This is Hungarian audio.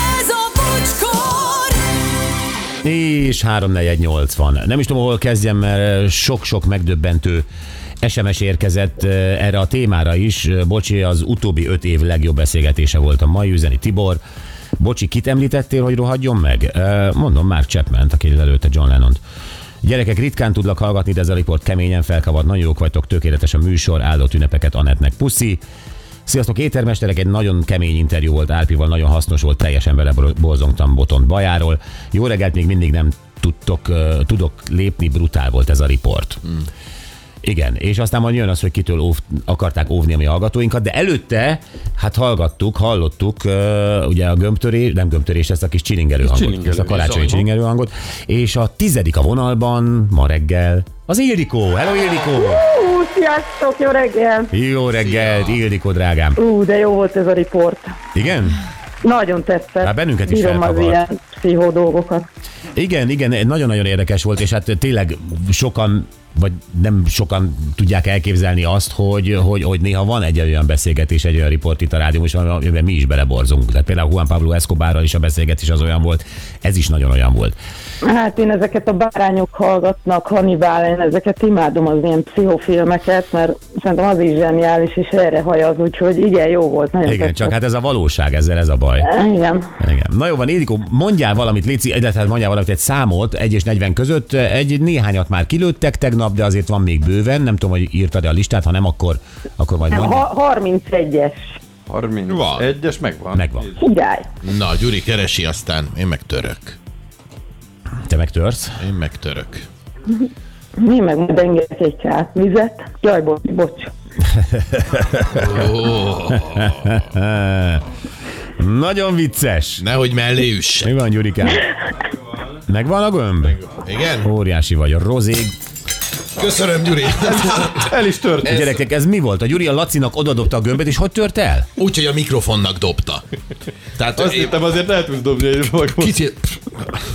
Ez a bocskor! És 3480. Nem is tudom, hol kezdjem, mert sok-sok megdöbbentő SMS érkezett eh, erre a témára is. Eh, Bocsi, az utóbbi öt év legjobb beszélgetése volt a mai üzeni Tibor. Bocsi, kit említettél, hogy rohadjon meg? Eh, Mondom, már Chapman, aki lelőtte John Lennont. Gyerekek, ritkán tudlak hallgatni, de ez a riport keményen felkavar. Nagyon jók vagytok, tökéletes a műsor, áldott ünnepeket Anetnek. Puszi! Sziasztok, éttermesterek, egy nagyon kemény interjú volt Árpival, nagyon hasznos volt, teljesen vele bor- borzongtam Botont bajáról. Jó reggelt, még mindig nem tudtok, ö, tudok lépni, brutál volt ez a riport. Igen, és aztán majd jön az, hogy kitől óv, akarták óvni a mi hallgatóinkat, de előtte, hát hallgattuk, hallottuk, ö, ugye a gömbtörés, nem gömbtörés, ezt a kis csilingerő hangot, csilingelő, ezt a karácsonyi zajhang. csilingerő hangot, és a tizedik a vonalban, ma reggel, az Ildikó, hello Ildikó! Hú, sziasztok, jó reggel! Jó reggelt, Ildikó drágám! Ú, de jó volt ez a riport. Igen? Nagyon tetszett. Hát bennünket is Bírom az felkavart. ilyen pszichó dolgokat. Igen, igen, nagyon-nagyon érdekes volt, és hát tényleg sokan, vagy nem sokan tudják elképzelni azt, hogy, hogy, hogy néha van egy olyan beszélgetés, egy olyan riport itt a rádió, és amiben mi is beleborzunk. Tehát például Juan Pablo Escobarral is a beszélgetés az olyan volt, ez is nagyon olyan volt. Hát én ezeket a bárányok hallgatnak, Hannibal, én ezeket imádom az ilyen pszichofilmeket, mert szerintem az is zseniális, és erre hajaz, úgyhogy igen, jó volt. Nagyon Igen, tetszett. csak hát ez a valóság, ezzel ez a baj. Igen. Igen. Na jó van, Édikó, mondjál valamit, Léci, illetve mondjál valamit, egy számot, 1 és 40 között, egy néhányat már kilőttek tegnap, de azért van még bőven, nem tudom, hogy írtad a listát, ha nem, akkor, akkor majd mondjál. Ha, 31-es. 31-es megvan. Megvan. Király. Na, Gyuri keresi, aztán én meg török. Te megtörsz? Én meg török. Mi meg majd engedek egy kát vizet. Jaj, bocs, bocs. Nagyon vicces. Nehogy mellé üss. Mi van, Gyurikám? Megvan a gömb? Igen? Óriási vagy a rozég. Köszönöm, Gyuri. El is történt. Gyerekek, ez mi volt? A Gyuri a Lacinak odadobta a gömböt, és hogy tört el? Úgyhogy a mikrofonnak dobta. Tehát Azt én- hittem azért el tudsz dobni egy magot. kicsi...